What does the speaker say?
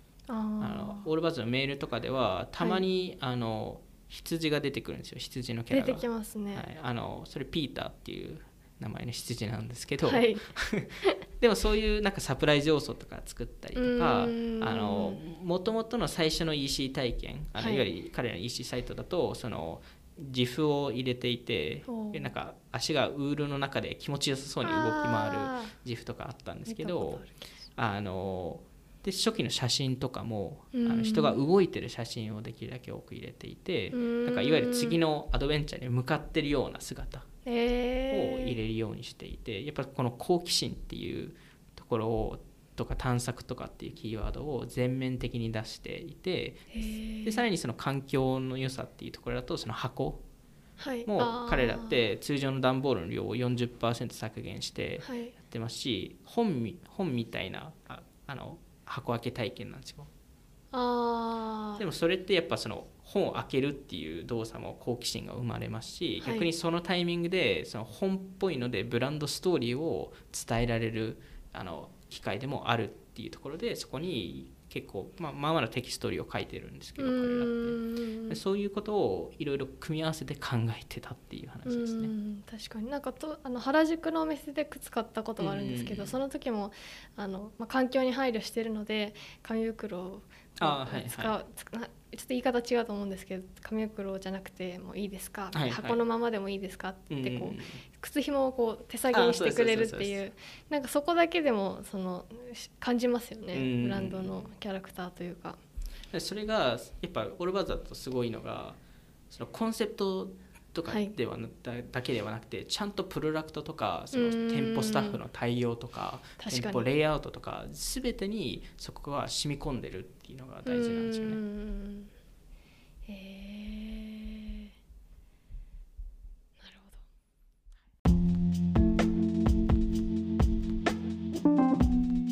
あのあオールバズのメールとかではたまに、あの羊が出てくるんですよ羊のキャラが。出てきますね。はい、あのそれピーターっていう名前の羊なんですけど、はい。でもそういうなんかサプライズ要素とか作ったりとかあの元々の最初の EC 体験あの、はいい、わゆる彼らの EC サイトだとその自負を入れていてなんか足がウールの中で気持ちよさそうに動き回るあ自負とかあったんですーけどあので初期の写真とかもあうん。の人が動いてる写真をできるだけ多く入れていてうん。なんかいわゆる次のアドベンチャーに向かってるような姿えーを入れるようにしていてやっぱこの好奇心っていうところをとか探索とかっていうキーワードを全面的に出していてでさらにその環境の良さっていうところだとその箱はい。も彼らって通常の段ボールの量を40%削減してはい。やってますし本み本みたいなああの箱開け体験なんですよ。あー。でもそれってやっぱその本を開けるっていう動作も好奇心が生まれますしはい。逆にそのタイミングでその本っぽいのでブランドストーリーを伝えられるあの機会でもあるっていうところでそこに結構まあまあまあのテキストリーを書いてるんですけうど彼ら。ってそういうことをいろいろ組み合わせて考えてたっていう話ですね。うん確かに。なんかとあの原宿のお店で靴買ったことがあるんですけど、うん。その時もあの、まあ、環境に配慮してるので紙袋をあーはい使う、はつなちょっと言い方違うと思うんですけど紙袋じゃなくてもういいですか、はいはい。箱のままでもいいですか？ってこう、うん靴紐をこう手作業にしてくれるっていうなんかそこだけでもそのし感じますよね、うんブランドのキャラクターというか。でそれがやっぱオールバザーだとすごいのがそのコンセプトとかでは、だだけではなくてちゃんとプロダクトとかその店舗スタッフの対応とか店舗レイアウトとか全てにそこが染み込んでるっていうのが大事なんですよね。へえ、なるほ